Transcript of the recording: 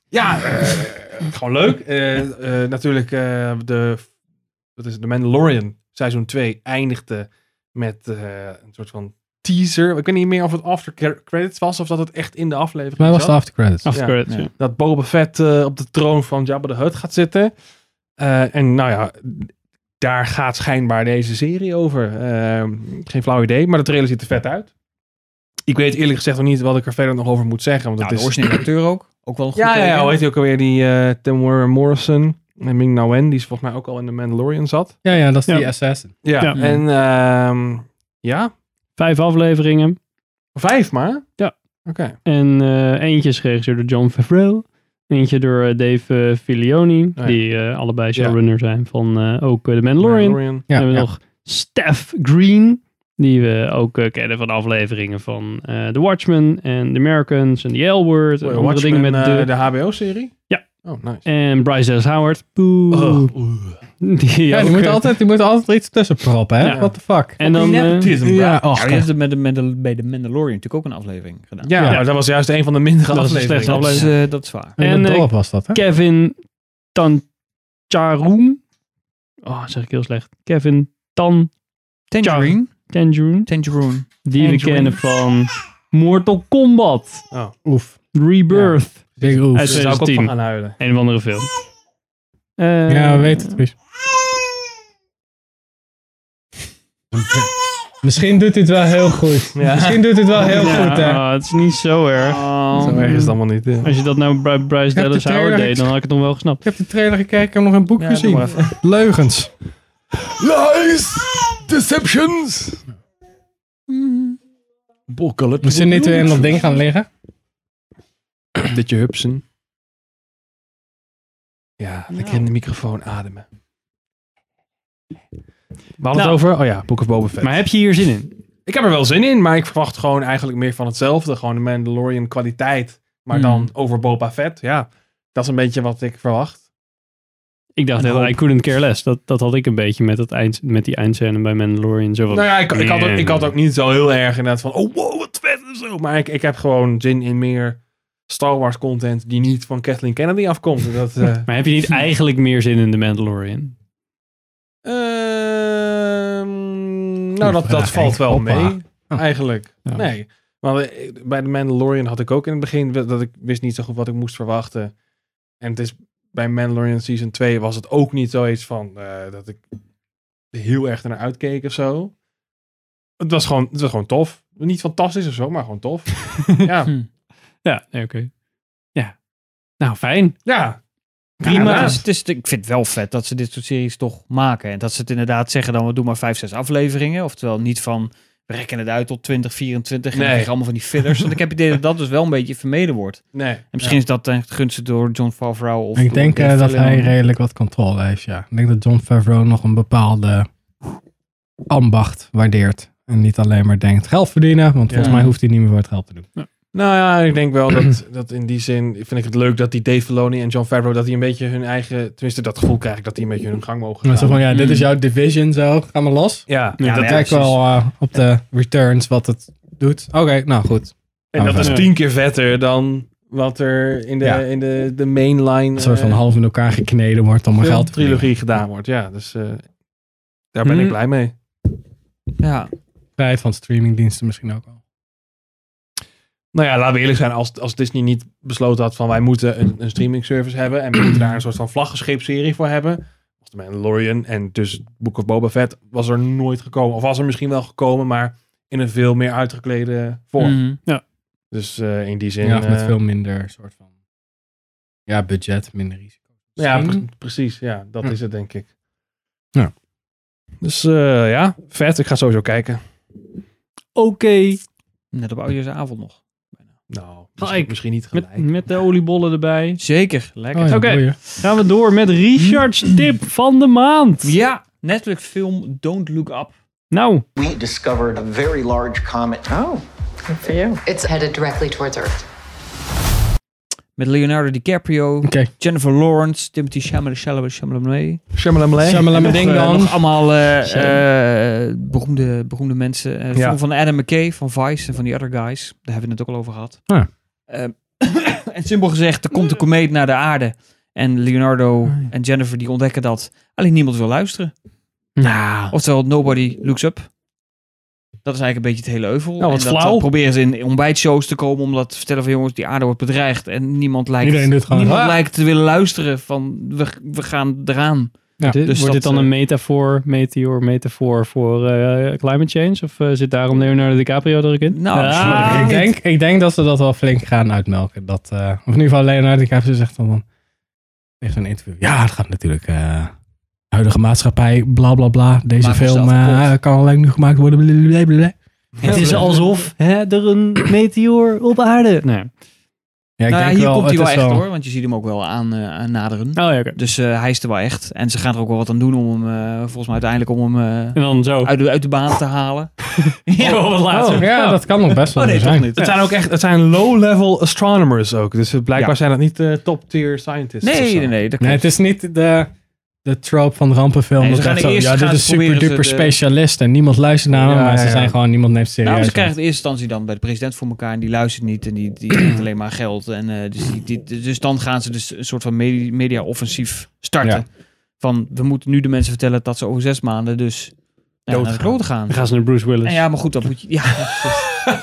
ja, eh, gewoon leuk. Eh, eh, natuurlijk, eh, de, wat is het, de Mandalorian seizoen 2 eindigde met eh, een soort van teaser. Ik weet niet meer of het after cre- credits was of dat het echt in de aflevering Mij was zat. de after credits. After Ja. credits, Ja. ja. dat Boba Fett eh, op de troon van Jabba the Hutt gaat zitten. Eh, en nou ja, daar gaat schijnbaar deze serie over. Eh, geen flauw idee, maar de trailer ziet er vet uit. Ik weet eerlijk gezegd nog niet wat ik er verder nog over moet zeggen. Want Nou, het de is... originele acteur ook. Ook wel een goed ja, ja, teken. ja, hoe heet hij ook alweer? Die eh Tim Morrison en Ming Na Wen. Die is volgens mij ook al in de Mandalorian zat. Ja, ja, dat is Ja. die Assassin. Ja. Ja. En ehm, ja, Vijf afleveringen. vijf maar. Ja. Oké. En eh, eentje is geregisseerd door John Favreau. Eentje door eh, Dave eh, Filioni. Oh ja. Die eh, allebei Ja. showrunner zijn van eh, ook eh, The Mandalorian. Ja, Dan hebben we ja. nog Steph Green. Die we ook eh, kennen van de afleveringen van eh, The Watchmen en The Americans en The L-Word. En andere Watchmen, dingen met eh, de... de HBO-serie? Ja. Oh, nice. En Bryce Dallas Howard. Poeh. Die eh, Oh. Ja, ook, die moet, eh, altijd, die moet altijd er iets tussen proppen, hè? Ja. What the fuck? En dan... eh, ja, Ja, och, maar je hebt het met de, met de- bij de Mandalorian natuurlijk ook een aflevering gedaan. Ja, Ja. maar dat was juist een van de mindere Dat was een afleveringen. slechte dat, is, aflevering. eh, dat is waar. En, en eh, dorp was dat, hè? Kevin Tancharoen. Oh, dat zeg ik heel slecht. Kevin Tan Tangerine. Tangerine. Tangerine. Die we Tangerine. kennen van Mortal Kombat. Oh, Oef. Rebirth. Big oef. Uit Daar zou ik ook 2010. van gaan huilen. Een of andere film. Eh, Ja, we weten het. Guus. Misschien doet hij het wel heel goed. Ja. Misschien doet hij het wel heel ja, goed, hè? ah, het is niet zo erg. Zo erg is het allemaal niet. eh. Als je dat nou bij Bryce heb Dallas de trailer Howard deed, gezien. dan had ik het nog wel Ik gesnapt. heb de trailer gekeken, ik heb nog een boek Ja, doe gezien. maar even. Leugens. Lies! Deceptions! Bokkelet. Moet ze niet weer in dat ding gaan liggen? Dat je hupsen. Ja, lekker in de microfoon ademen. We hadden Nou. het over, oh ja, Book of Boba Fett. Maar heb je hier zin in? ik heb er wel zin in, maar ik verwacht gewoon eigenlijk meer van hetzelfde. Gewoon de Mandalorian kwaliteit, maar Hmm. dan over Boba Fett. Ja, dat is een beetje wat ik verwacht. Ik dacht, Een heel, hoop. I couldn't care less. Dat, dat had ik een beetje met, dat eind, met die eindscène bij Mandalorian. Zo van, Nou ja, ik, ik, had ook, Nee. ik had ook niet zo heel erg inderdaad van, oh wow, wat vet en zo. Maar ik, ik heb gewoon zin in meer Star Wars content die niet van Kathleen Kennedy afkomt. En Dat, eh, Maar heb je niet eigenlijk meer zin in The Mandalorian? ehm, nou, dat, dat vraag, valt wel hoppa. mee, eigenlijk. Ja. Nee. Want eh, bij The Mandalorian had ik ook in het begin wel- dat ik wist niet zo goed wat ik moest verwachten. En het is bij Mandalorian Season 2 was het ook niet zoiets van eh, dat ik heel erg naar uitkeek of zo. Het was gewoon, het was gewoon tof. Niet fantastisch of zo, maar gewoon tof. ja. Ja, nee, oké. Ja. Nou, fijn. ja. Prima. Ja, Het is- het is, ik vind het wel vet dat ze dit soort series toch maken. En dat ze het inderdaad zeggen dan, we doen maar vijf, zes afleveringen. Oftewel niet van, we rekken het uit tot 2024 en dan Nee. krijg je allemaal van die fillers. Want ik heb het idee dat dat dus wel een beetje vermeden wordt. Nee. En misschien is dat ten gunste door John Favreau of... Ik door denk eh, Dave dat hij Filoni. redelijk wat controle heeft, ja. Ik denk dat John Favreau nog een bepaalde ambacht waardeert. En niet alleen maar denkt geld verdienen, want volgens Ja. mij hoeft hij niet meer voor het geld te doen. Nou ja, ik denk wel dat, dat in die zin vind ik het leuk dat die Dave Filoni en John Favreau dat die een beetje hun eigen, tenminste dat gevoel krijg ik dat die een beetje hun gang mogen Maar gaan. zo van, ja, dit is Mm. jouw division zo, ga maar los. Ja, Ja, dat ja, kijk precies. wel eh, op de returns wat het doet. Oké, nou goed. en dat Ja. is tien keer vetter dan wat er in de, Ja. in de, de mainline Een soort van eh, half in elkaar gekneden wordt om maar film- geld te verdienen. trilogie gedaan wordt. Ja, dus eh, daar ben Hmm. ik blij mee. Ja, Vrijheid van streamingdiensten misschien ook al. Nou ja, laten we eerlijk zijn, als, als Disney niet besloten had van wij moeten een, een streaming service hebben en we moeten daar een soort van vlaggenschipserie voor hebben. Als de Mandalorian en dus Book of Boba Fett was er nooit gekomen. Of was er misschien wel gekomen, maar in een veel meer uitgeklede vorm. Mhm. Dus eh, in die zin. Ja, of met eh, veel minder soort van, ja, budget, minder risico. ja Misschien. pre- precies. Ja, dat Ja. is het, denk ik. Ja. Dus eh, ja, vet. Ik ga sowieso kijken. Oké. net op oudjaarsavond nog. Nou, Gelijk. misschien, misschien niet gelijk. Met, met de oliebollen erbij. Zeker, lekker. Oh ja, Oké. boeien. Gaan we door met Richard's tip van de maand. Ja, Netflix film Don't Look Up. Nou, We discovered a very large comet. Oh. It's headed directly towards Earth. Met Leonardo DiCaprio, Oké. Jennifer Lawrence, Timothy Chalamet, Chalamet, Chalamet. Shyamalan En ding nog, eh, dong. nog allemaal eh, eh, beroemde, beroemde mensen. Eh, film Van Adam McKay, van Vice en van die other guys. Daar hebben we het ook al over gehad. Ja. Eh, en simpel gezegd, er komt een komeet naar de aarde. En Leonardo en Jennifer die ontdekken dat. Alleen niemand wil luisteren. nou, Oftewel, nobody looks up. Dat is eigenlijk een beetje het hele euvel. wat en dat, flauw. eh, proberen ze in ontbijtshows te komen om dat te vertellen van jongens, die aarde wordt bedreigd. En niemand lijkt, Iedereen doet gewoon, niemand "Ah." lijkt te willen luisteren van we, we gaan eraan. dit- dus wordt dit dat, dan eh, een metafoor, meteor, metafoor voor eh, climate change? Of eh, zit daarom Leonardo DiCaprio er ook in? Nou, dat is Ah, wel- ik, denk, ik denk dat ze dat wel flink gaan uitmelken. Dat, eh, of in ieder geval Leonardo DiCaprio zegt dan van, tegen zo'n interview. Ja, het gaat natuurlijk... eh, huidige maatschappij, bla bla bla. Deze Maak film mezelf eh, kapot. kan alleen nu gemaakt worden. blablabla, blablabla. het is alsof hè, er een meteor op aarde... Nee. Oh, Ja, ik nou ja, denk hier komt hij het wel is echt hoor, want je ziet hem ook wel aan, eh, aan naderen. Oh ja, oké. Dus eh, hij is er wel echt. En ze gaan er ook wel wat aan doen om hem, eh, volgens mij uiteindelijk, om hem eh, En dan zo. uit, de, uit de baan te halen. ja. Oh, wat later. Oh, ja, dat kan nog best wel Oh, nee, zo toch zijn. niet. Het zijn ook echt, het zijn low-level astronomers ook. Dus blijkbaar Ja. zijn dat niet eh, top-tier scientists. of Nee, zo. nee, nee. Dat Nee, klopt. het is niet de, de trope van de rampenfilm. Nee, ze dat gaan echt zo, eerst ja, dit gaan is ze proberen super duper ze de- specialist en niemand luistert naar hem. Ja, maar ze ja, ja. zijn gewoon, niemand neemt serieus. nou, ze want- krijgen het in eerste instantie dan bij de president voor elkaar en die luistert niet en die, die heeft alleen maar geld. En, eh, dus, die, die- dus dan gaan ze dus een soort van medi- media-offensief starten. Van, we moeten nu de mensen vertellen dat ze over zes maanden dus ja, naar de kloot gaan. Dan gaan ze naar Bruce dus. Willis. En ja, maar goed, dat moet je... Ja,